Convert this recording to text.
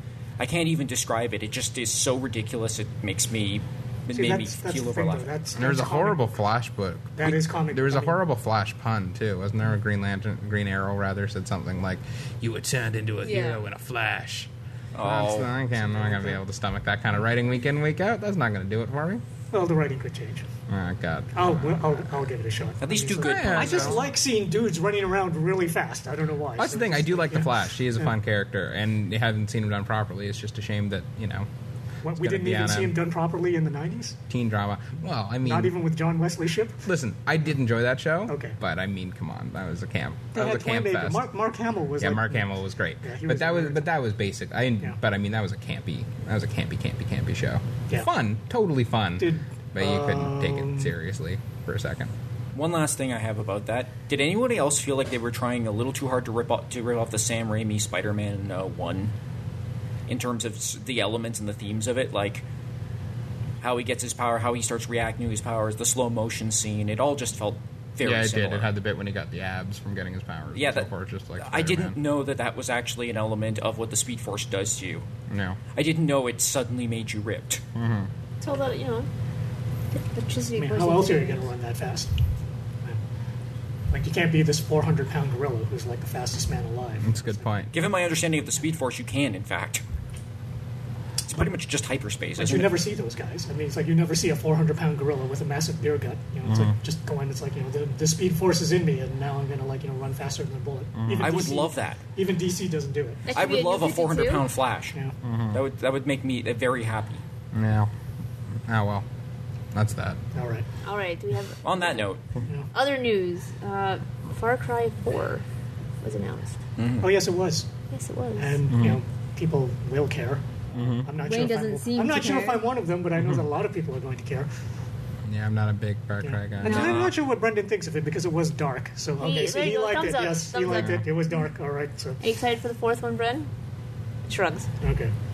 I can't even describe it. It just is so ridiculous. It makes me it See, made me that's, that's feel the over thing, though. laughing. That's, There was a that's comic. horrible Flash book. That is comic. There was a I mean, horrible Flash pun too, wasn't there? A Green Lantern, Green Arrow rather said something like, "You were turned into a Yeah. hero in a flash." Oh. That's- I can't, I'm not going to be able to stomach that kind of writing week in week out. That's not going to do it for me. Well, the writing could change. Oh God. I'll, well, I'll, I'll give it a shot. At least do Obviously. good. Yeah. I just like seeing dudes running around really fast. I don't know why. That's So the thing. I just do like the yeah. Flash. He is a fun character, and haven't seen him done properly. It's just a shame that you know, What, we gonna didn't be even on see a- him done properly in the '90s. teen drama. Well, I mean, Not even with John Wesley Ship. listen, I did enjoy that show. Okay. but I mean, come on, that was a camp. They That was a had Toy camp Baby. fest. Mark, Mark Hamill was. yeah, like, Mark Hamill was great, Yeah, he but was that was weird. but that was basic. I but I mean that was a campy that was a campy campy campy show. Yeah. Fun, totally fun. Did- but you couldn't take um, it seriously for a second. One last thing I have about that: Did anybody else feel like they were trying a little too hard to rip off, to rip off the Sam Raimi Spider-Man uh, one, in terms of s- the elements and the themes of it, like how he gets his power, how he starts reacting to his powers, the slow motion scene? It all just felt very yeah, it similar. did. It had the bit when he got the abs from getting his powers. yeah, and so that, forth, just like I didn't Spider-Man. know that that was actually an element of what the Speed Force does to you. No. I didn't know it suddenly made you ripped. Mm. Tell that you know, electricity. I mean, goes how into else are you the- going to run that fast? Like, you can't be this 400 pound gorilla who's like the fastest man alive. It's a good point. Given my understanding of the Speed Force, you can, in fact. It's pretty much just hyperspace. But isn't you it? never see those guys. I mean, it's like you never see a 400 pound gorilla with a massive beer gut. You know, it's Mm-hmm. like just going. It's like you know, the, the speed force is in me, and now I'm going to like you know run faster than a bullet. Even Mm-hmm. I would DC love that. Even DC doesn't do it. That I could be would love a new 400 52. pound flash. Yeah. That would that would make me uh, very happy. No. Oh well. That's that. All right. All right, do we have On that note, other news? Uh, Far Cry 4 was announced. Mm-hmm. Oh yes, it was, Yes, it was. and you know, people will care. Mm-hmm. I'm not sure. Wayne if doesn't I'm, seem I'm to not sure if care. I'm one of them, but I know that a lot of people are going to care. Yeah, I'm not a big Far Cry guy. And I'm not sure what Brendan thinks of it because it was dark. So He- okay, so there he you go. liked Thumbs it. up. Yes, he Thumbs liked up. it. It was dark. All right. So Are you excited for the fourth one, Bren? Shrugs. okay.